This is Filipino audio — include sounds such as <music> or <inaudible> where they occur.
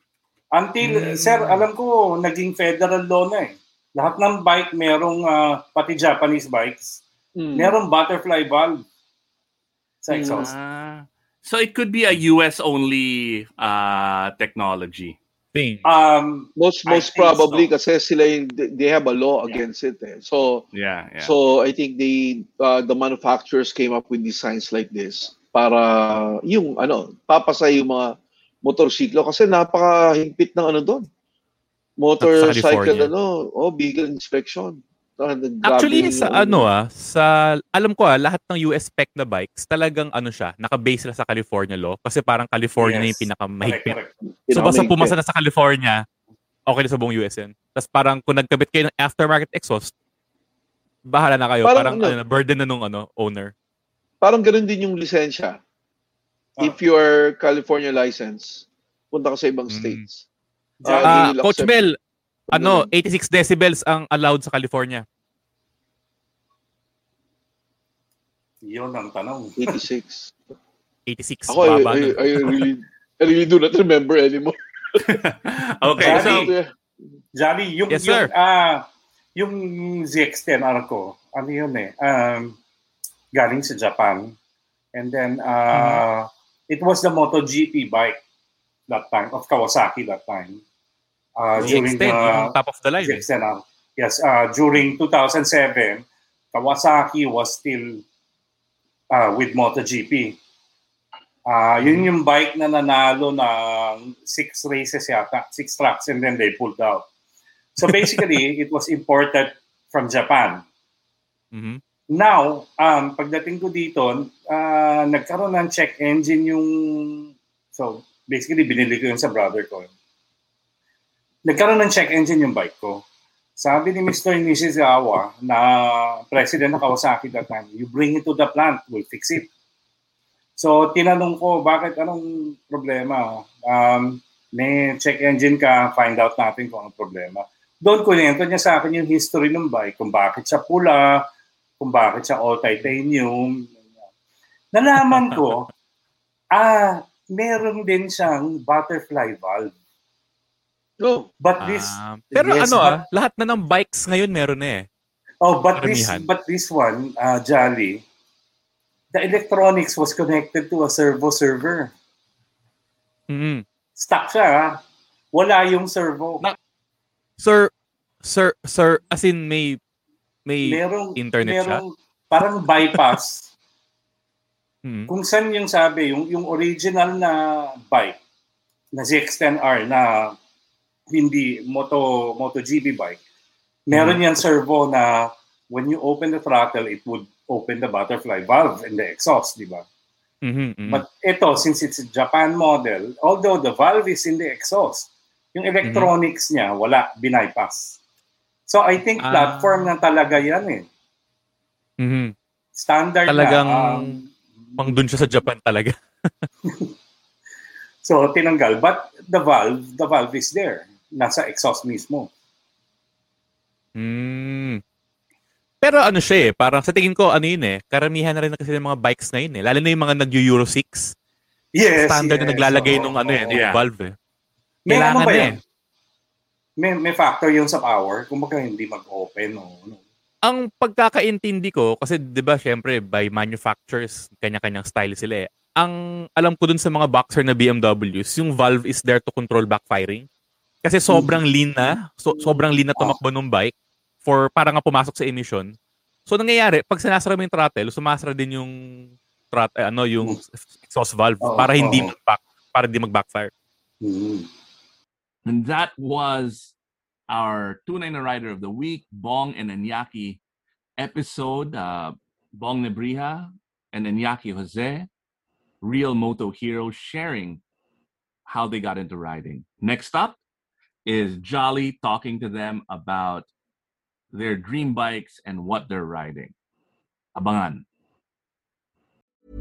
Until, sir, alam ko, naging federal law na eh. Lahat ng bike merong, ah, pati Japanese bikes, Mm. merong butterfly valve sa exhaust. Ah. so it could be a US only uh, technology. Thing. Um, most most probably so. kasi sila yung, they they have a law against it. Eh. So, Yeah, yeah. So I think they uh, the manufacturers came up with designs like this para yung ano, papasa yung mga motorsiklo kasi napakahigpit ng ano doon. Motorcycle ano, oh, vehicle inspection. Actually sa ano ah, sa alam ko ah, lahat ng US spec na bikes talagang ano siya, naka-base sila sa California law kasi parang California na yung Yes. pinakamahigpit. So basta pumasa na sa California, okay na sa buong US yan. Tapos parang kung nagkabit kayo ng aftermarket exhaust, bahala na kayo. Parang Parang, ano, ano, na, burden na nung ano, owner. Parang ganun din yung lisensya. Ah. If you are California license, punta ka sa ibang Mm. states. Hindi nila Coach accept. Mel, ano, Ganun. 86 decibels ang allowed sa California. Yun ang tanong. 86. 86. Ako, I, I. I really, I really do not remember anymore. <laughs> okay, so Jolly, Jolly, yung Yes, yung sir. ah yung ZX10R ko, ano yun eh, um, galing sa Japan. And then uh, it was the MotoGP bike that time of Kawasaki that time. Uh, during ZX10, yung the top of the line. eh. ZX10R. Yes, uh, during 2007, Kawasaki was still uh, with MotoGP. Ah, yun yung bike na nanalo ng six races yata, six tracks, and then they pulled out. So <laughs> basically, it was imported from Japan. Mhm. Now, um, pagdating ko dito, ah, nagkaroon ng check engine yung... So, basically, binili ko yun sa brother ko. Nagkaroon ng check engine yung bike ko. Sabi ni Mr. Nishizawa na president ng Kawasaki that time, you bring it to the plant, we'll fix it. So, tinanong ko, bakit anong problema? Um, may check engine ka, find out natin kung anong problema. Doon kunento niya sa akin yung history ng bike, kung bakit siya pula, kung bakit siya all titanium. Nalaman ko, ah, meron din siyang butterfly valve. No. But this, Ah, pero yes, ano ah, lahat na ng bikes ngayon meron na eh. oh, but this, Karamihan. but this one, uh, Jolly, the electronics was connected to a servo server. Mhm. Stuck siya, ah. wala yung servo. Na- Sir, sir, sir, as in may may merong, internet siya? merong parang bypass. <laughs> Mhm. kung saan yung sabi, yung, yung original na bike, na ZX-10R na hindi moto MotoGP bike, meron yan servo na when you open the throttle, it would open the butterfly valve in the exhaust, di ba? Mhm, mhm. But ito, since it's a Japan model, although the valve is in the exhaust, yung electronics niya, wala, binypass. So I think Ah. platform na talaga yan eh. Mhm. Standard Talagang na. um, pang dun siya sa Japan talaga. <laughs> So tinanggal but the valve, the valve is there. Nasa exhaust mismo. Mm. Pero ano siya eh, parang sa tingin ko ano yun eh, karamihan na rin kasi ng mga bikes na yun eh. Lalo na yung mga nag-Euro 6. Yes. Standard na yes. naglalagay Oo, nung ano eh, Yeah. valve eh. May ano Kailangan ba na yan? eh. May, may factor yun sa power. Kung baka hindi mag-open o ano. Ang pagkakaintindi ko, kasi di ba syempre by manufacturers, kanya-kanyang style sila eh. Ang alam ko dun sa mga boxer na BMWs, yung valve is there to control backfiring. Kasi sobrang lean na, so, sobrang lean na tumakbo ng bike for para nga pumasok sa emission. So nangyayari, pag sinasara mo yung throttle, sumasara din yung throt, eh, ano, yung exhaust valve Oo, para hindi oo. mag-back, para hindi mag-backfire. Hmm. And that was our Tunay na Rider of the Week, Bong and Anyaki episode. Uh, Bong Nebrija and Anyaki Jose, real moto heroes sharing how they got into riding. Next up is Jolly talking to them about their dream bikes and what they're riding. Abangan.